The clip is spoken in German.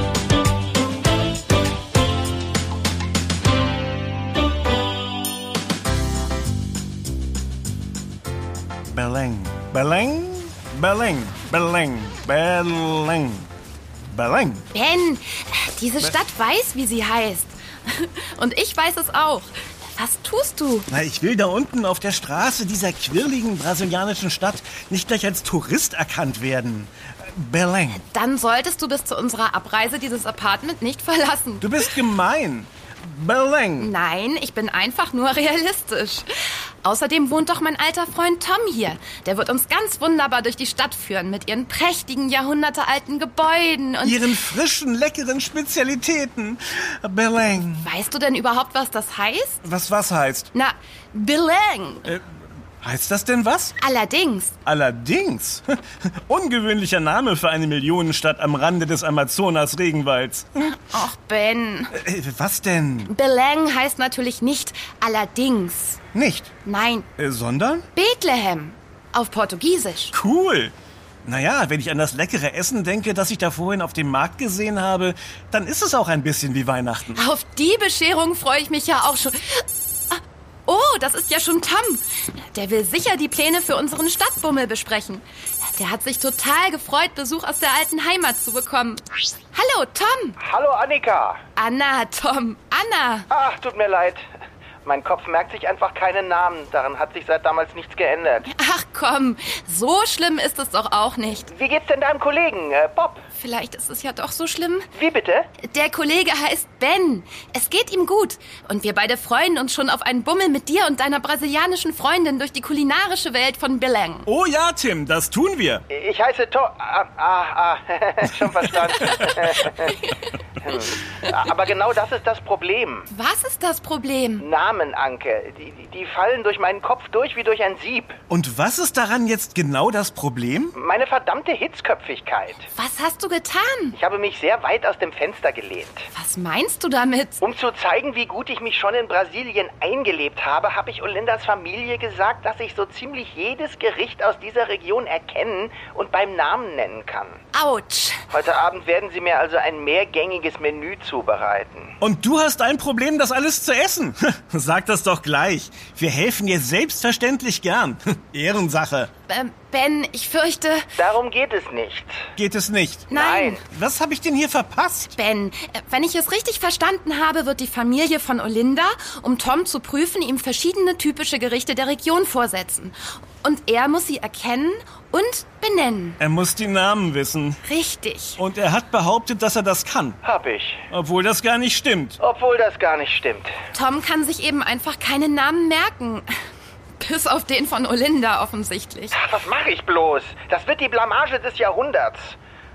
Belém, Belém, Belém, Belém, Belém, Belém. Ben, diese Stadt weiß, wie sie heißt. Und ich weiß es auch. Was tust du? Na, ich will da unten auf der Straße dieser quirligen brasilianischen Stadt nicht gleich als Tourist erkannt werden. Belém, Dann solltest du bis zu unserer Abreise dieses Apartment nicht verlassen. du bist gemein. Belém. Nein, ich bin einfach nur realistisch. Außerdem wohnt doch mein alter Freund Tom hier. Der wird uns ganz wunderbar durch die Stadt führen mit ihren prächtigen, jahrhundertealten Gebäuden. Und Ihren frischen, leckeren Spezialitäten. Belém. weißt du denn überhaupt, was das heißt? Was was heißt? Na, Beleng. Heißt das denn was? Allerdings, Allerdings. Ungewöhnlicher Name für eine Millionenstadt am Rande des Amazonas-Regenwalds. ach Ben, Äh, Was denn? Beleng heißt natürlich nicht allerdings. Nicht, Nein, äh, sondern? Bethlehem. Auf Portugiesisch. Cool. Naja, wenn ich an das leckere Essen denke, das ich da vorhin auf dem Markt gesehen habe, dann ist es auch ein bisschen wie Weihnachten. Auf die Bescherung freue ich mich ja auch schon. Ah, Oh, das ist ja schon Tom. Der will sicher die Pläne für unseren Stadtbummel besprechen. Der hat sich total gefreut, Besuch aus der alten Heimat zu bekommen. Hallo, Tom. Hallo Annika. Anna, Tom. Anna. Ach, tut mir leid. Mein Kopf merkt sich einfach keinen Namen. Daran hat sich seit damals nichts geändert. Ach komm, so schlimm ist es doch auch nicht. Wie geht's denn deinem Kollegen, äh, Bob? Vielleicht ist es ja doch so schlimm. Wie bitte? Der Kollege heißt Ben. Es geht ihm gut. Und wir beide freuen uns schon auf einen Bummel mit dir und deiner brasilianischen Freundin durch die kulinarische Welt von Beleng. Oh ja, Tim, das tun wir. Ich heiße To... Ah, ah, ah. schon verstanden. Hm. Aber genau das ist das Problem. Was ist das Problem? Namen, Anke. Die, die- die fallen durch meinen Kopf durch wie durch ein Sieb. Und was ist daran jetzt genau das Problem? Meine verdammte Hitzköpfigkeit. Was hast du getan? Ich habe mich sehr weit aus dem Fenster gelehnt. Was meinst du damit? Um zu zeigen, wie gut ich mich schon in Brasilien eingelebt habe, habe ich Olindas Familie gesagt, dass ich so ziemlich jedes Gericht aus dieser Region erkennen und beim Namen nennen kann. Autsch. Heute Abend werden sie mir also ein mehrgängiges Menü zubereiten. Und du hast ein Problem, das alles zu essen. Sag das doch gleich. Wir helfen dir selbstverständlich gern. Ehrensache. Ähm, ben, ich fürchte. Darum geht es nicht. Geht es nicht. Nein. Nein. Was habe ich denn hier verpasst? Ben, äh, wenn ich es richtig verstanden habe, wird die Familie von Olinda, um Tom zu prüfen, ihm verschiedene typische Gerichte der Region vorsetzen. Und er muss sie erkennen und benennen. Er muss die Namen wissen. Richtig. Und er hat behauptet, dass er das kann. Hab ich. Obwohl das gar nicht stimmt. Obwohl das gar nicht stimmt. Tom kann sich eben einfach keine Namen merken. Bis auf den von Olinda offensichtlich. Ach, was mache ich bloß? Das wird die Blamage des Jahrhunderts.